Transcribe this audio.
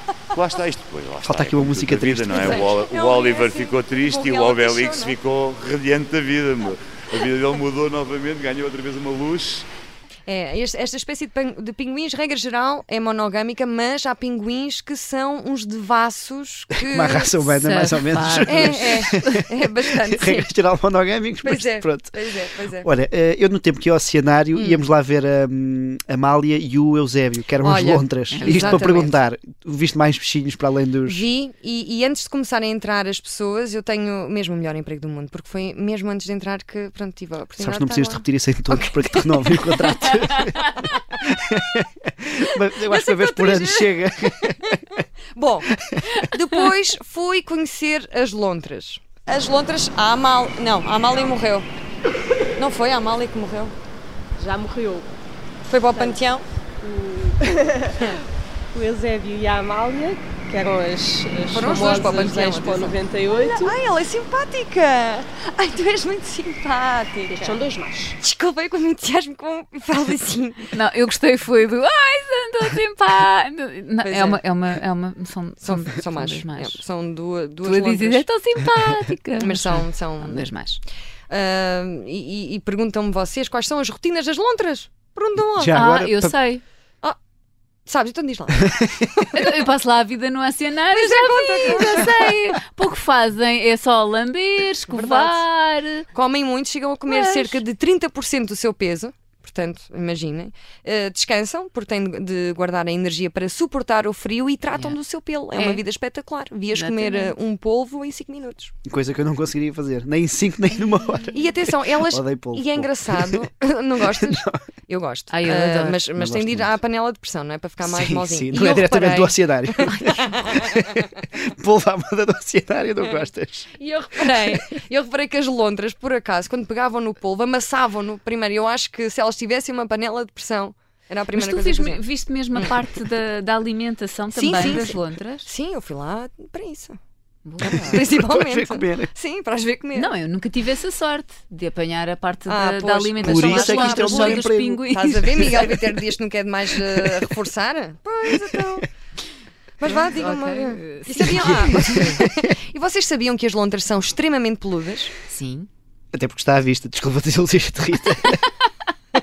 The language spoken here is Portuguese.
Lá está isto depois. Lá Falta está, aqui uma é como música tudo na vida, triste. Não é? o, Oli- Pois é. o Ele é Oliver assim, ficou triste um e o reality Obelix show, não é? ficou radiante da vida. meu. A vida dele mudou novamente, ganhou outra vez uma luz. É, este- esta espécie de, pan- de pinguins, regra geral, é monogâmica, mas há pinguins que são uns devassos que. Uma É raça humana, mais ou menos. Safado. É, é, é bastante. sim. Regra geral monogâmicos, Pois mas é, pronto. pois é, pois é. Olha, eh, eu no tempo que ia ao cenário íamos lá ver a hum, a Amália e o Eusébio, que eram os Olha, lontras. Isto para exatamente. perguntar, viste mais bichinhos para além dos. Vi, e, e antes de começarem a entrar as pessoas, eu tenho mesmo o melhor emprego do mundo, porque foi mesmo antes de entrar que pronto, tive a oportunidade Sabes que não de precisas de estar lá. repetir isso em todos para que te renovem o contrato. Mas eu acho que uma vez por ano chega. Bom, depois fui conhecer as lontras. As lontras, a Amal. Não, a Amália morreu. Não foi a Amália que morreu? Já morreu Foi para o panteão? o Eusébio e a Amália, que eram as, as Foram os dois famosas para o Panteão, Expo atenção. 98. Ai, ela é simpática! Ai, tu és muito simpática! Estes são dois machos. Desculpei com o meu entusiasmo com falo assim. Não, eu gostei foi do Ai, Sandra Simpá! Não, Pois é, é. uma, é uma, é uma. São, São, são, são mais. dois mais. é, são duas, Tu a duas dizes, é lontras. tão simpática. Mas são. são São dois mais. Ah, e e- e perguntam-me vocês quais são as rotinas das lontras. Perguntam lá. Já agora, ah, eu pa- sei. Então, Sabes? Então diz lá. Eu eu passo lá a vida no acionário, Mas é tá já já conta, vi, já sei. Pouco fazem, é só lamber, escovar. Comem muito, chegam a comer Mas- cerca de 30% do seu peso. Portanto, imaginem. Ah, descansam, porque têm de- de guardar a energia para suportar o frio e tratam Yeah. do seu pelo. É, É. uma vida espetacular. Vias comer ah, Exatamente. um polvo em 5 minutos. Coisa que eu não conseguiria fazer, nem em 5, nem numa hora. E atenção, elas. Odeio polvo. E é engraçado. não gostas? Eu gosto. Ai, eu Ah, adoro. mas mas Não tem de gosto ir muito. à panela de pressão, não é? Para ficar mais sim, malzinho. sim, E não é eu reparei- diretamente do oceanário. Polvo à moda do oceanário, não gostas? E eu reparei, eu reparei que as lontras, por acaso, quando pegavam no polvo, amassavam-no primeiro. Eu acho que se elas tivessem uma panela de pressão, era a Mas primeira tu coisa vês- que faziam. viste mesmo a parte da, da alimentação Sim, também sim, das sim. lontras? Sim, eu fui lá para isso. Boa. Principalmente. ver comer. Sim, para as ver comer. Não, eu nunca tive essa sorte de apanhar a parte Ah, da, da pois. alimentação Por isso das é que isto é um lontras, só bom dos emprego. pinguins. Estás a ver, Miguel Viterbo Dias, que não quer mais eh, reforçar? Pois então. Mas vá, digam-me. ok. olha. Sim. E sabiam. Ah, e vocês sabiam que as lontras são extremamente peludas? Sim. Até porque está à vista, desculpa dizer isto, Rita.